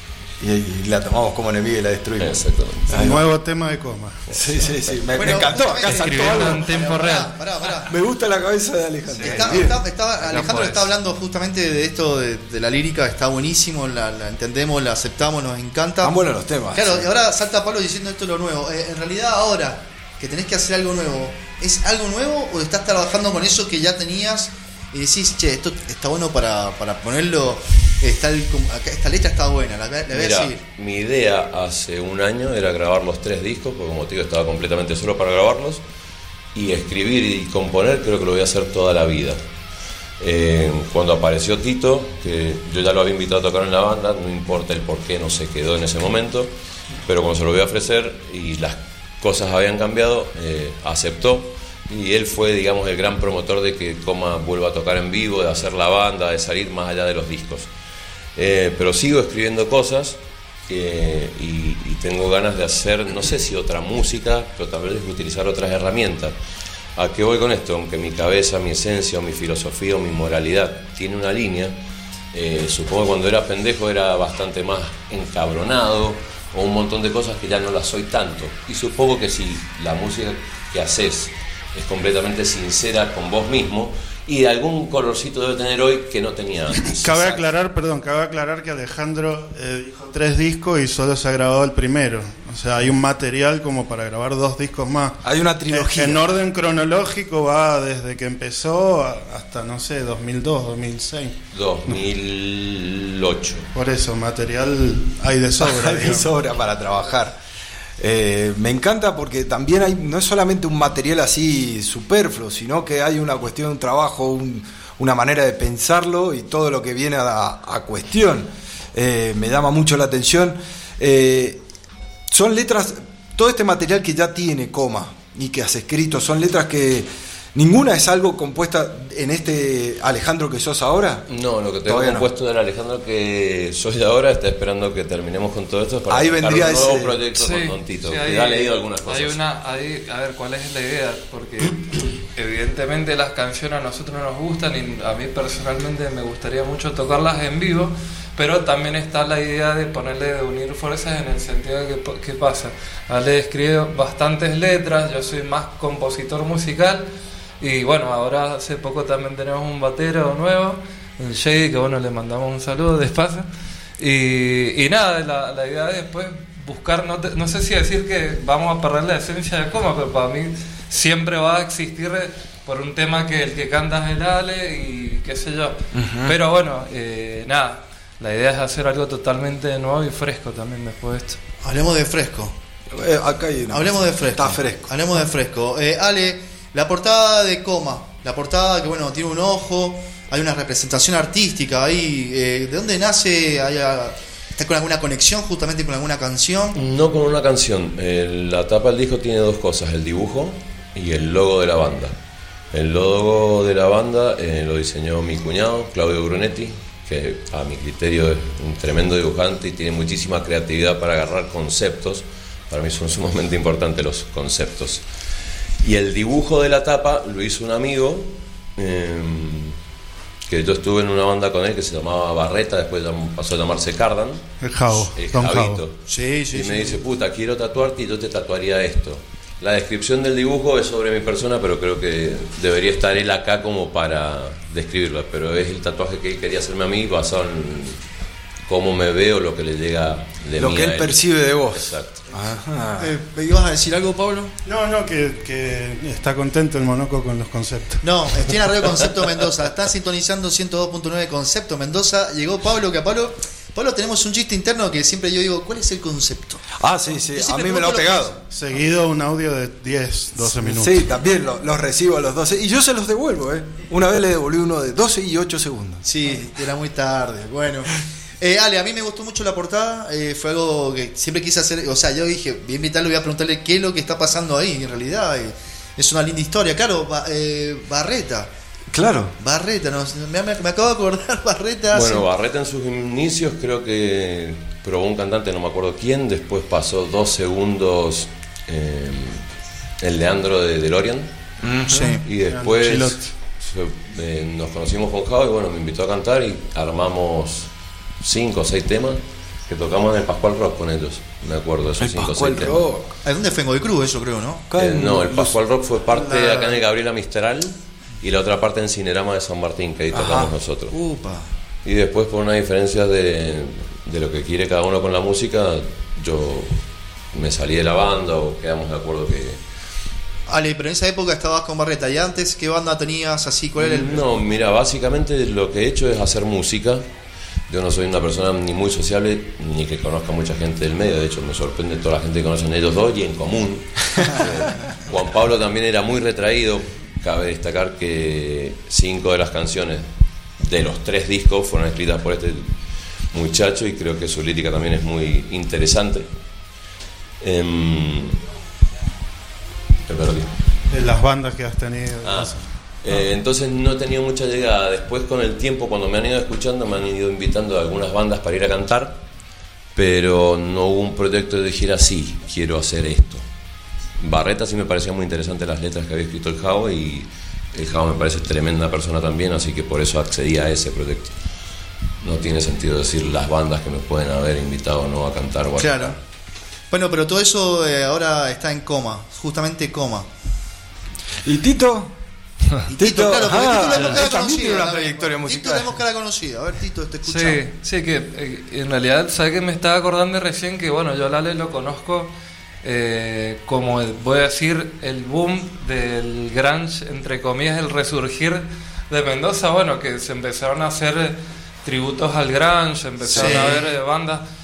Y, y la tomamos como enemiga y la destruimos. Exactamente. Ahí va. Nuevo tema de coma. Sí, sí, sí. Me, encantó. Acá saltó algo. en tiempo real. pará, pará. Me gusta la cabeza de Alejandro. Está- Bien. está- está- Alejandro está hablando justamente de esto, de, de la lírica, está buenísimo, la, la entendemos, la aceptamos, nos encanta. Están buenos los temas. Claro, y ahora salta Pablo diciendo esto es lo nuevo. Eh, en realidad ahora que tenés que hacer algo nuevo, ¿es algo nuevo o estás trabajando con eso que ya tenías y decís, che, esto está bueno para, para ponerlo, está el- acá, esta letra está buena, la, la voy a seguir. mi idea hace un año era grabar los tres discos, porque como te digo, estaba completamente solo para grabarlos. Y escribir y componer creo que lo voy a hacer toda la vida. Eh, cuando apareció Tito, que yo ya lo había invitado a tocar en la banda, no importa el por qué no se quedó en ese momento, pero cuando se lo voy a ofrecer y las cosas habían cambiado, eh, aceptó. Y él fue, digamos, el gran promotor de que Coma vuelva a tocar en vivo, de hacer la banda, de salir más allá de los discos. Eh, pero sigo escribiendo cosas eh, y, tengo ganas de hacer, no sé si otra música, pero tal vez utilizar otras herramientas. ¿A qué voy con esto? Aunque mi cabeza, mi esencia, mi filosofía o mi moralidad tiene una línea, eh, supongo que cuando era pendejo era bastante más encabronado o un montón de cosas que ya no las soy tanto. Y supongo que si la música que haces es completamente sincera con vos mismo y algún colorcito debe tener hoy que no tenía antes. Cabe aclarar, perdón, cabe aclarar que Alejandro eh, dijo tres discos y solo se ha grabado el primero. O sea, hay un material como para grabar dos discos más. Hay una trilogía. En orden cronológico va desde que empezó hasta, no sé, 2002, 2006. 2008. Por eso, material hay de sobra. Hay de sobra para trabajar. Eh, me encanta porque también hay, no es solamente un material así superfluo, sino que hay una cuestión, un trabajo, un- una manera de pensarlo y todo lo que viene a, a cuestión. Eh, me llama mucho la atención. Eh, son letras, todo este material que ya tiene coma y que has escrito, son letras que ninguna es algo compuesta en este Alejandro que sos ahora. No, lo que tengo Todavía no. compuesto del Alejandro que soy de ahora está esperando que terminemos con todo esto para Ahí vendría un nuevo ese- proyecto Sí, con Don Tito, sí, que hay- ya ha leído algunas cosas. Hay una, hay- a ver, ¿cuál es la idea? Porque evidentemente las canciones a nosotros nos gustan y a mí personalmente me gustaría mucho tocarlas en vivo, pero también está la idea de ponerle de unir fuerzas en el sentido de que, ¿qué pasa? Ale escribe bastantes letras, yo soy más compositor musical y bueno, ahora hace poco también tenemos un batero nuevo, el Shady, que bueno, le mandamos un saludo despacio. Y, y nada, la, la idea es después buscar, no, te- no sé si decir que vamos a perder la esencia de coma, pero para mí siempre va a existir eh, por un tema que el que canta es el Ale y qué sé yo. Pero bueno, eh, nada, la idea es hacer algo totalmente nuevo y fresco también después de esto. Hablemos de fresco. Eh, acá hay una- Hablemos de fresco. Está fresco. Hablemos de fresco. Eh, Ale, la portada de Coma. La portada que, bueno, tiene un ojo. Hay una representación artística ahí. eh, ¿De dónde nace? Hay, ah, ¿Está con alguna conexión justamente con alguna canción? No con una canción. La tapa del disco tiene dos cosas, el dibujo y el logo de la banda. El logo de la banda eh, lo diseñó mi cuñado, Claudio Brunetti, que a mi criterio es un tremendo dibujante y tiene muchísima creatividad para agarrar conceptos. Para mí son sumamente importantes los conceptos. Y el dibujo de la tapa lo hizo un amigo, eh, que yo estuve en una banda con él que se llamaba Barreta, después pasó a llamarse Cardan. El Javo, El Don Javito. Sí, sí, y sí. me dice, puta, quiero tatuarte y yo te tatuaría esto. La descripción del dibujo es sobre mi persona, pero creo que debería estar él acá como para describirla. Pero es el tatuaje que él quería hacerme a mí basado en cómo me veo, lo que le llega de Lo mí que a él percibe de vos. Exacto. Ajá. Eh, ¿Me ibas a decir algo, Pablo? No, no, que, que está contento el monoco con los conceptos. No, estoy en radio Concepto Mendoza. Están sintonizando 102.9 Concepto Mendoza. Llegó Pablo, que a Pablo. Pablo, tenemos un chiste interno que siempre yo digo, ¿cuál es el concepto? Ah, sí, sí. A mí me lo ha lo que pegado. Seguido un audio de 10, 12 minutos. Sí, también lo- los recibo a los 12. Y yo se los devuelvo, ¿eh? Una vez le devolví uno de 12 y 8 segundos. Sí, era muy tarde. Bueno. Eh, Ale, a mí me gustó mucho la portada. eh, fue algo que siempre quise hacer. O sea, yo dije, voy a invitarlo, voy a preguntarle qué es lo que está pasando ahí. En realidad, eh, es una linda historia. Claro, Ba- eh, Barreta. Claro. Barreta, no, me, me- me acabo de acordar, Barreta. hace- Bueno, Barreta en sus inicios creo que probó un cantante, no me acuerdo quién, después pasó dos segundos eh, el Leandro de DeLorean. Sí. Y después eh, nos conocimos con Jao y bueno, me invitó a cantar y armamos cinco o seis temas que tocamos en el Pascual Rock con ellos. Me acuerdo de esos El cinco o seis temas. Rock. ¿A dónde fue en Godoy Cruz? Eso creo, ¿no? Eh, no, el Pascual Rock fue parte la- acá en el Gabriela Mistral y la otra parte en Cinerama de San Martín, que ahí Ajá. tocamos nosotros. Upa. Y después por una diferencia de, de lo que quiere cada uno con la música, yo me salí de la banda o quedamos de acuerdo que... Ale, pero en esa época estabas con Barreta. ¿Y antes qué banda tenías así? ¿Cuál era el.? No, mira, básicamente lo que he hecho es hacer música. Yo no soy una persona ni muy sociable ni que conozca mucha gente del medio. De hecho, me sorprende toda la gente que conocen ellos dos y en común. Eh, Juan Pablo también era muy retraído. Cabe destacar que cinco de las canciones de los tres discos fueron escritas por este muchacho y creo que su lírica también es muy interesante. De las bandas que has tenido. Ah, eh, entonces no he tenido mucha llegada. Después con el tiempo, cuando me han ido escuchando, me han ido invitando a algunas bandas para ir a cantar, pero no hubo un proyecto que dijera, sí, quiero hacer esto. Barreta sí me parecía muy interesante las letras que había escrito el Jao y el Jao me parece tremenda persona también, así que por eso accedí a ese proyecto. No tiene sentido decir las bandas que me pueden haber invitado o no a cantar o a Claro. tocar. Bueno, pero todo eso eh, ahora está en coma. Justamente coma. ¿Y Tito? Y Tito, claro, ah, Tito cara él también tiene una conocida. trayectoria Tito musical. tenemos cara conocida. A ver, Tito, te escuchamos. Sí, sí, que eh, en realidad, ¿sabes que me estaba acordando recién? Que bueno, yo a Lale lo conozco eh, como, el- voy a decir, el boom del grunge, entre comillas, el resurgir de Mendoza. Bueno, que se empezaron a hacer tributos al grunge, empezaron Sí. a ver eh, bandas.